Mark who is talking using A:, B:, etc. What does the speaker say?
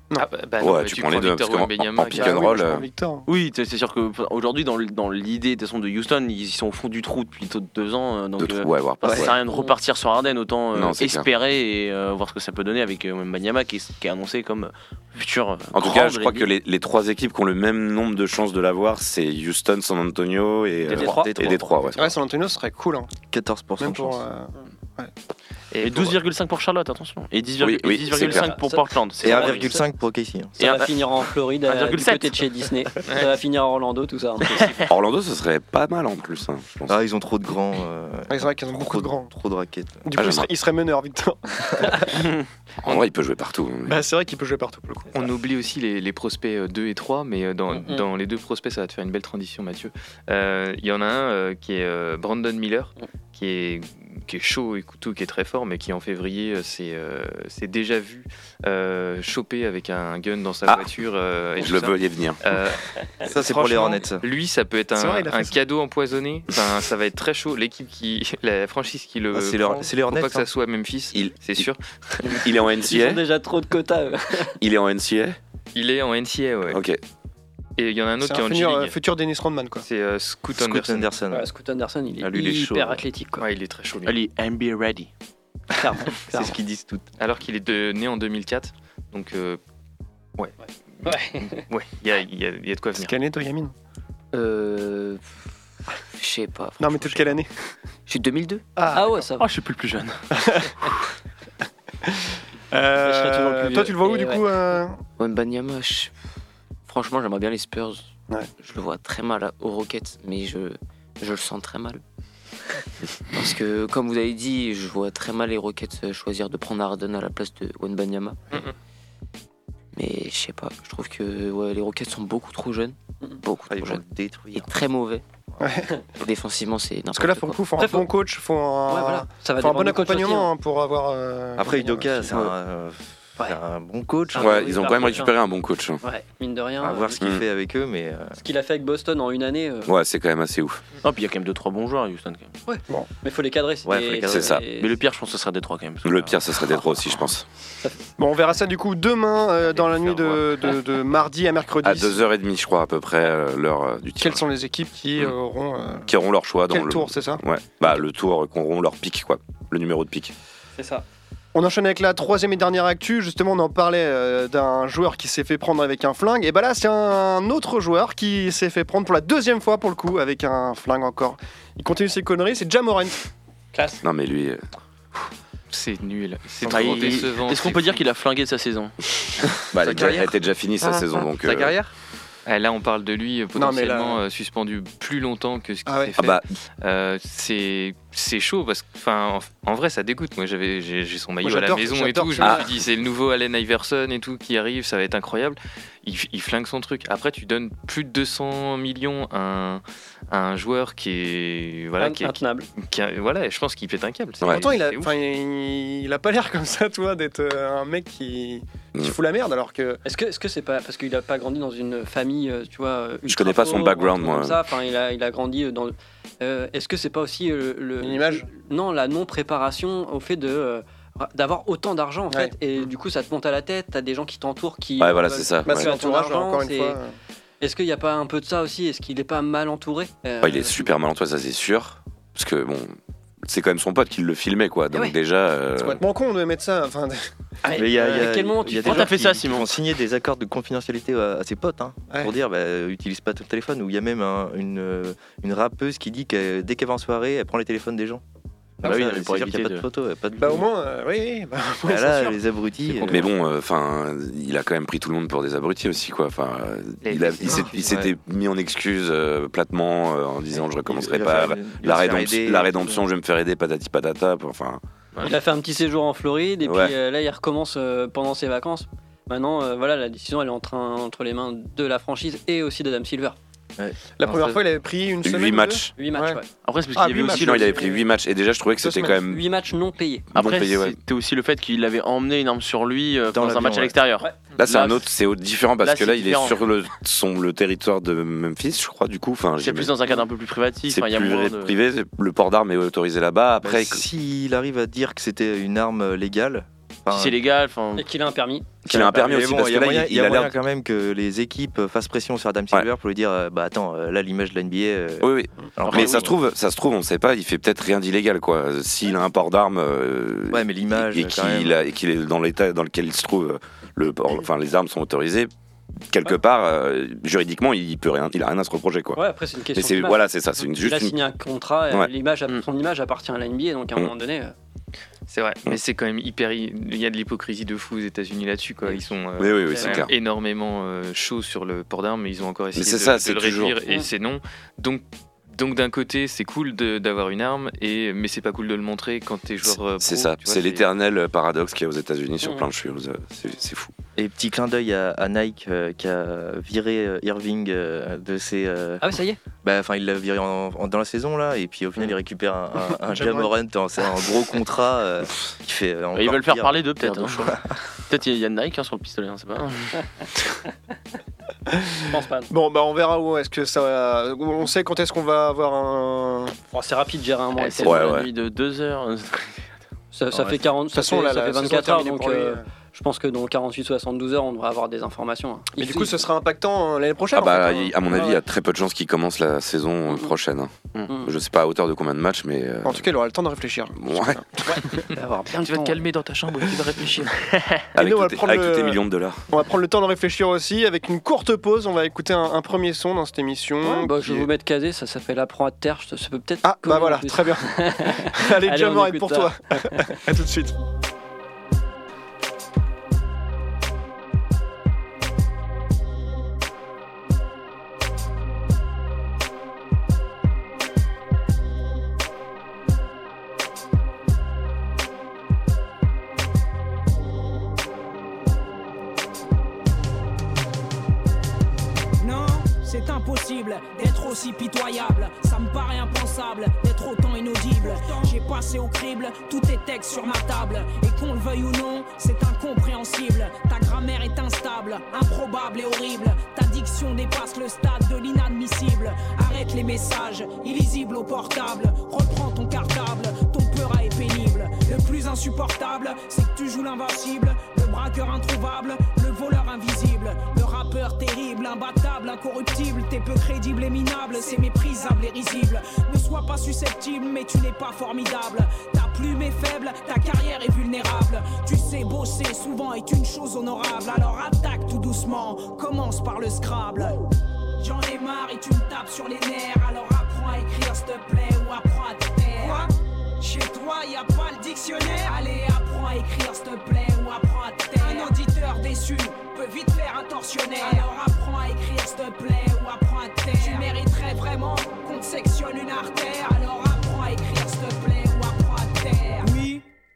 A: Ah, bah, bah
B: Ouais,
A: non, bah,
B: tu prends les deux,
A: Victor
B: parce qu'en-
A: Wembanyama
B: en- en
A: qui-
B: pick
C: Ah
B: and
C: oui,
B: roll,
C: je prends
B: euh,
C: Victor.
D: Oui, c'est c'est sûr que aujourd'hui, dans, le- dans l'idée de, toute façon, de Houston, ils sont au fond du trou depuis tôt- deux ans. euh, Donc,
B: de
D: euh,
B: trou, ouais, voire pas.
D: Ça sert à rien de repartir sur Arden, autant euh,
B: Non, c'est clair.
D: espérer et euh, voir ce que ça peut donner avec euh, Wembanyama qui, est- qui est annoncé comme futur. euh,
B: En tout
D: grand
B: cas,
D: de
B: je crois
D: la
B: que
D: NBA.
B: les, les trois équipes qui ont le même nombre de chances de l'avoir, c'est Houston, San Antonio et
E: Et
B: euh,
E: Détroit.
B: et Détroit, ouais.
C: Ouais, San Antonio serait cool. hein.
F: 14%
C: Même
F: de
C: pour.
F: chance.
C: euh,
D: Et
A: pour-
D: 12,5 pour Charlotte, attention. Et 10,5
B: Oui, oui,
D: et
B: c'est
D: 10,5
B: clair.
D: pour Portland. C'est
F: Et
D: vraiment-
F: 1,5 pour Casey. hein.
E: Ça
D: Et
E: va
D: un-
E: finir en Floride, à- du
D: 1,7.
E: côté de chez Disney. Ça va finir à Orlando, tout ça. hein.
B: Orlando, ce serait pas mal en plus, hein, je pense.
F: Ah, ils ont trop de grands. euh,
C: ouais, C'est vrai qu'ils Ah, ont
F: trop
C: beaucoup de grands.
F: Trop de raquettes.
C: Du
B: Ah,
C: coup, il serait,
B: j'aimerais.
C: il serait meneur, Victor.
B: En vrai, il peut jouer partout. hein.
C: Bah, c'est vrai qu'il peut jouer partout pour le coup.
A: On oublie aussi les, les prospects euh, 2 et 3, mais euh,
C: Mm,
A: dans,
E: Mhm.
A: dans les deux prospects, ça va te faire une belle transition, Mathieu. Euh, Il y en a un euh, qui est euh, Brandon Miller,
C: Mm.
E: Mhm.
A: qui est, qui est chaud et coûteux, qui est très fort, mais qui en février euh, s'est euh, s'est déjà vu euh, choper avec un gun dans sa
B: Ah.
A: voiture. euh, et
B: Je
A: tout
B: le
A: ça.
B: veuillais venir.
A: Euh,
F: Ça, c'est pour les
A: franchement,
F: Hornets. ça.
A: Lui, ça peut être
C: C'est
A: un,
C: vrai, il a fait
A: un
C: ça.
A: cadeau empoisonné. Enfin, ça va être très chaud. L'équipe qui, la franchise qui le.
F: Ah, C'est les
A: prend,
F: Horn- c'est les
A: faut
F: Hornets.
A: pas que ça
F: hein.
A: soit Memphis,
B: Il-
A: c'est
B: il-
A: sûr.
B: Il est en
E: Ils ont
B: NCA
E: déjà trop de quotas. eux.
B: Il est en NCA
A: Il est en NCA, ouais.
B: Ok.
A: Et il y en a un autre
C: C'est
A: qui est
C: un
A: en
C: futur, euh,
A: G-League.
C: futur Dennis Rodman, quoi.
A: C'est euh, Scoot,
F: Scoot
A: Anderson.
F: Anderson.
E: Ouais, Scoot Anderson, il est,
F: Ah, lui, il est
E: hyper
F: chaud.
E: athlétique. Quoi.
A: Ouais, il est très chaud. lui.
D: Allez, NBA ready.
E: Clairement,
F: C'est
E: clairement.
F: ce qu'ils disent toutes.
A: Alors qu'il est de- né en 2004, donc euh, ouais. Ouais, il y, a- il y a- il y a de quoi
C: C'est
A: venir.
C: quelle année, toi, Yamin
G: Euh. Je sais pas.
C: Non, mais t'es de quelle année
G: Je suis 2002.
E: Ah ouais, ça va.
D: Ah, je suis plus le plus jeune.
C: Euh,
E: Je serais toujours le plus vieux.
C: Toi, tu le vois où,
E: Et
C: du
E: ouais.
C: coup euh,
G: Wembanyama, je- franchement, j'aimerais bien les Spurs.
C: Ouais.
G: Je le vois très mal à- aux Rockets, mais je, je le sens très mal. Parce que, comme vous avez dit, je vois très mal les Rockets euh, choisir de prendre Harden à la place de Wembanyama.
A: Mhm.
G: Mais je sais pas, je trouve que ouais, les Rockets sont beaucoup trop jeunes.
E: Mhm.
G: Beaucoup
F: Ah, ils
G: trop
F: vont
G: jeunes. Et
F: détruire.
G: très mauvais.
C: Ouais.
G: Défensivement, c'est n'importe
C: Parce que là, pour
G: quoi.
C: le coup, faut un
E: Après,
C: bon coach, faut un,
E: Ouais, voilà. Ça va
C: faut un
E: dépendre
C: bon
E: du coach aussi,
C: accompagnement
E: hein.
C: hein, pour avoir. euh,
F: Après,
C: pour-
F: Udoka, c'est un, euh,
E: Ouais.
F: c'est un bon coach.
E: Ah,
F: hein.
E: bah
B: Ouais,
E: oui,
B: ils ont
E: par
B: quand même
E: contre,
B: récupéré un bon coach. hein.
E: Ouais, mine de rien.
F: À voir
E: euh,
F: ce qu'il
B: Mm.
F: fait avec eux, mais. euh,
E: ce qu'il a fait avec Boston en une année. euh,
B: Ouais, c'est quand même assez ouf.
D: Non, puis il y a quand même 2-3 bons joueurs à Houston. Quand même.
E: Mais faut les cadrer. c'est
F: Ouais,
E: des-
F: faut les cadrer.
B: C'est ça.
E: des-
D: Mais le pire, je pense que ce serait Détroit quand même. parce que euh,
B: Le
D: là-
B: pire, ce serait Détroit aussi, je pense.
C: Bon, on verra ça du coup demain, euh, dans la
D: faire
C: nuit de,
E: hein.
C: de- de mardi à mercredi.
B: À 2h30, je crois, à peu près, euh, l'heure euh, du tir.
C: Quelles sont les équipes qui
E: Mm.
C: euh, auront. euh,
B: Qui auront leur choix dans
C: Quel
B: le.
C: tour, c'est ça
B: Ouais, bah le tour qu'on rompt leur pic quoi, le numéro de pic.
E: C'est ça.
C: On enchaîne avec la troisième et dernière actu. Justement, on en parlait euh, d'un joueur qui s'est fait prendre avec un flingue. Et bah là, c'est un autre joueur qui s'est fait prendre pour la deuxième fois, pour le coup, avec un flingue encore. Il continue ses conneries, c'est Jamoran.
E: Classe.
B: Non mais lui, euh,
A: C'est nul. C'est
D: Bah,
A: trop
D: il-
A: décevant.
D: Est-ce qu'on
A: c'est
D: peut dire
A: fou.
D: qu'il a flingué sa saison
B: bah, elle, était-
F: carrière
B: elle était déjà finie sa saison donc.
F: Sa
B: euh,
F: carrière
A: Ah, là, on parle de lui euh,
C: Ah. Non, mais là-
A: potentiellement euh, suspendu plus longtemps que ce qu'il
C: Ah ouais.
A: s'est
B: Ah
A: fait.
B: bah,
A: Euh, c'est c'est chaud parce que enfin en, en vrai ça dégoûte moi j'avais j'ai j'ai son maillot
C: Moi,
A: à la
C: j'adore-
A: maison et
C: j'adore
A: tout je
B: Ah.
C: celui-là.
A: me suis dit c'est le nouveau Allen Iverson et tout qui arrive ça va être incroyable il, f- il flingue son truc après tu donnes plus de 200 millions à un, à un joueur qui est voilà
E: In-
A: qui, est-
E: intenable.
A: qui a- voilà je pense qu'il pète un câble C'est-
B: Ouais.
C: Pourtant, il a,
A: c'est ouf.
C: enfin, il, il a pas l'air comme ça, toi, d'être euh, un mec qui, qui
B: Mm.
C: fout la merde, alors que.
E: Est-ce que est-ce que c'est pas parce qu'il a pas grandi dans une famille, euh, tu vois, euh, ultra
B: connais pas son
E: pauvre,
B: background,
E: un truc
B: moi.
E: Comme ça, enfin, il a il a grandi euh, dans. Euh, Est-ce que c'est pas aussi euh, le,
C: Une image
E: Non, la non préparation au fait de euh, d'avoir autant d'argent en
C: Ouais.
E: fait, et du coup ça te monte à la tête. T'as des gens qui t'entourent qui.
B: ouais, voilà,
E: veulent-
B: c'est ça.
C: Bah,
B: ouais.
C: c'est
E: Ouais.
C: l'entourage,
E: Ton argent,
C: encore une
E: c'est-
C: fois.
E: Est-ce qu'il n'y a pas un peu de ça aussi Est-ce qu'il est pas mal entouré Euh,
B: Bah, il est super mal en toi, ça c'est sûr. Parce que bon, c'est quand même son pote qui le filmait, quoi. Donc
E: ouais.
B: déjà. euh,
C: C'est complètement con de mettre ça. Enfin,
E: mais
F: il y a-
E: à
D: Euh,
F: il y a-
E: quel moment tu
F: il y a
E: te
F: des
D: Pourquoi
F: gens
D: t'as fait
F: qui-
D: ça,
F: qui
D: Simon
F: font signer des accords de confidentialité à, à ses potes hein,
C: Ouais.
F: pour dire bah, euh, utilise pas ton téléphone. Ou il y a même un- une, euh, une rappeuse qui dit que dès qu'elle va en soirée, elle prend les téléphones des gens.
D: Ah
F: Donc
D: oui,
F: ça,
D: mais
F: c'est
D: pour
F: sûr qu'il
D: éviter
F: n'y a
D: de-
F: pas de photo. Pas de...
C: bah, au moins, euh, oui, oui, bah, au moins,
F: Ah
C: ils
F: là,
C: sont sûrs.
F: les abrutis.
D: C'est
F: euh,
B: Mais bon, enfin, il a quand même pris tout le monde pour des abrutis aussi, quoi. Enfin, euh,
A: Les-
B: il a-
A: les-
B: il s'est- il s'était mis en excuse euh, platement euh, en disant je recommencerai
F: il va
B: pas.
F: faire une- il
B: La,
F: va se faire
B: rédemption-
F: aider,
B: la
F: euh,
B: rédemption, je vais me faire aider, patati patata. pour- Enfin,
E: Il a fait un petit séjour en Floride et
B: Ouais.
E: puis euh, là il recommence euh, pendant ses vacances. Maintenant, euh, voilà, la décision elle est en train, entre les mains de la franchise et aussi d'Adam Silver.
C: La
A: Non,
C: première
A: ça-
C: fois, il avait pris une semaine.
B: 8
C: ou
B: matchs.
E: 8 matchs,
C: Ouais.
E: ouais.
D: Après, c'est parce qu'il
C: Ah,
D: y
C: huit
D: avait aussi
C: matchs.
B: Non,
D: le-
B: il avait pris 8 matchs. Et déjà, je trouvais que
C: Deux
B: c'était quand
C: semaines.
B: même
E: 8 matchs non payés.
B: non
D: Après,
B: payé. ouais.
D: c'était aussi le fait qu'il avait emmené une arme sur lui euh,
F: Dans
D: dans un
F: l'avion,
D: match à
F: ouais.
D: l'extérieur.
E: Ouais.
B: Là, c'est
D: Là,
B: un autre, c'est au- différent parce
D: là,
B: que
D: c'est
B: là, il est
D: différent.
B: sur le, son, le territoire de Memphis, je crois, du coup. Enfin,
D: C'est plus dans un cadre un peu plus privatif.
B: C'est
D: enfin, il y a
B: plus
D: moins
B: vrai-
D: de-
B: privé, c'est- le port d'armes est autorisé là-bas.
F: euh, Bah,
B: Après,
F: S'il arrive à dire que c'était une arme euh, légale. enfin,
D: Si c'est légal, enfin.
E: Et qu'il a un permis.
B: qu'il a un permis
F: Mais
B: aussi,
F: bon,
B: parce
F: il
B: que
F: y a
B: là,
F: moyen,
B: il-
F: il y a
B: il a
F: moyen
B: l'air.
F: quand même que les équipes euh, fassent pression sur Adam Silver pour lui dire euh, bah attends euh, là l'image de la NBA euh,
B: Oui, oui.
F: alors
B: Mais
F: que-
B: ça se trouve, ça se trouve, on sait pas. Il fait peut-être rien d'illégal, quoi. S'il a un port d'armes. euh,
F: ouais mais l'image
B: et
F: quand même.
B: qu'il a- et qu'il est dans l'état dans lequel il se trouve, euh, le, port- enfin les armes sont autorisées. Quelque part, euh, juridiquement, il peut rien, il a rien à se reprocher quoi.
E: Ouais, après c'est une
B: Mais
E: question.
B: c'est
E: d'image.
B: voilà, c'est ça, c'est une
E: il
B: juste.
E: a
B: une-
E: signé un contrat, et
B: Ouais.
E: l'image,
D: Mm.
E: son image appartient à la NBA, donc à un
B: Mm.
E: moment donné. euh,
A: c'est vrai mais c'est quand même hyper il y a de l'hypocrisie de fou aux États-Unis là-dessus quoi ils sont euh,
B: Oui, oui, oui,
A: quand
B: c'est
A: même
B: clair.
A: énormément euh, chaud sur le port d'armes, mais ils ont encore essayé
B: c'est
A: de,
B: ça,
A: de
B: c'est
A: le
B: toujours-
A: réduire et
E: Mm.
A: c'est non. Donc donc d'un côté, c'est cool de- d'avoir une arme, et mais c'est pas cool de le montrer quand t'es joueur. euh,
B: C'est
A: pro,
B: ça,
A: tu vois,
B: c'est l'éternel euh, paradoxe qu'il y a aux États-Unis sur
E: Mm.
B: plein de choses. euh, C'est c'est fou.
F: Et petit clin d'œil à, à Nike euh, qui a viré euh, Irving euh, de ses. euh,
E: Ah ouais, ça y est.
F: bah, Enfin, il l'a viré en- en- dans la saison là, et puis au
D: Mm.
F: final, il récupère un, un, un Jamorant, en- c'est un gros contrat euh, qui fait. euh,
D: Ils
F: encore
D: veulent faire
F: pire.
D: parler d'eux, peut-être.
F: Pardon.
D: hein. Peut-être il y a Nike hein, sur le pistolet, on sait pas.
E: Je pense pas. non.
C: Bon, bah, on verra où est-ce que ça. va- On sait quand est-ce qu'on va avoir un. De
E: Oh, c'est rapide, Gérard. moi.
D: Ouais, c'est
E: ça
B: ouais,
D: la
B: ouais.
D: nuit de 2 heures.
E: ça
F: Ouais,
E: fait
F: c'est-
E: 40,
C: toute
E: ça,
C: façon,
E: fait,
C: là,
E: ça
C: la
E: fait
C: saison est
E: 24 heures,
C: terminée
E: donc
C: pour lui,
E: euh,
C: euh.
E: je pense que dans 48-72 heures, on devrait avoir des informations. hein.
C: Mais
E: Il
C: du
E: faut-
C: coup, ce sera impactant euh, l'année prochaine.
B: Ah bah,
C: en fait, hein.
B: il- à mon avis, il y
C: Ouais.
B: a très peu de chances qu'il commence la saison euh, prochaine. hein.
E: Mm.
B: Je sais pas à hauteur de combien de matchs, mais euh,
C: En tout cas, il aura le temps de réfléchir.
B: ouais.
E: il va avoir bien le
D: Tu vas
E: temps.
D: te calmer dans ta chambre et tu vas réfléchir.
B: avec,
C: nous, on va
B: tous tes-
C: prendre
B: avec
C: le-
B: tous tes millions de dollars.
C: On va prendre le temps de réfléchir aussi. Avec une courte pause, on va écouter un, un premier son dans cette émission.
E: Ouais, bah,
C: qui
E: je vais
C: est-
E: vous mettre casé, ça s'appelle apprends à terre. Ça, ça peut peut-être.
C: Ah,
E: coller
C: bah
E: en
C: voilà,
E: plus.
C: très bien. Allez,
E: Allez,
C: John
E: on
C: Moran,
E: écoute
C: pour
E: ça.
C: toi. à tout de suite.
H: Non, c'est impossible d'être aussi pitoyable. Ça me paraît impensable d'être autant inaudible. J'ai passé au crible tous tes textes sur ma table. Et qu'on le veuille ou non, c'est incompréhensible. Ta grammaire est instable, improbable et horrible. Ta diction dépasse le stade de l'inadmissible. Arrête les messages, illisibles au portable. Reprends ton cartable, ton peur est pénible. Le plus insupportable, c'est que tu joues l'invincible. Le braqueur introuvable, le voleur invisible. Le rappeur terrible, imbattable, incorruptible. T'es peu crédible et minable, c'est méprisable et risible. Ne sois pas susceptible, mais tu n'es pas formidable. Ta plume est faible, ta carrière est vulnérable. Tu sais, bosser souvent est une chose honorable. Alors attaque tout doucement, commence par le Scrabble. J'en ai marre et tu me tapes sur les nerfs. Alors apprends à écrire, s'il te plaît, ou apprends à te taire. Chez toi, y a pas le dictionnaire. Allez, apprends apprends à écrire, s'il te plaît, ou apprends à te taire. Un auditeur déçu peut vite faire un tortionnaire. Alors apprends à écrire, s'il te plaît, ou apprends à te taire. Tu mériterais vraiment qu'on te sectionne une artère. Alors apprends à écrire, s'il te plaît, ou apprends à te taire. Oui,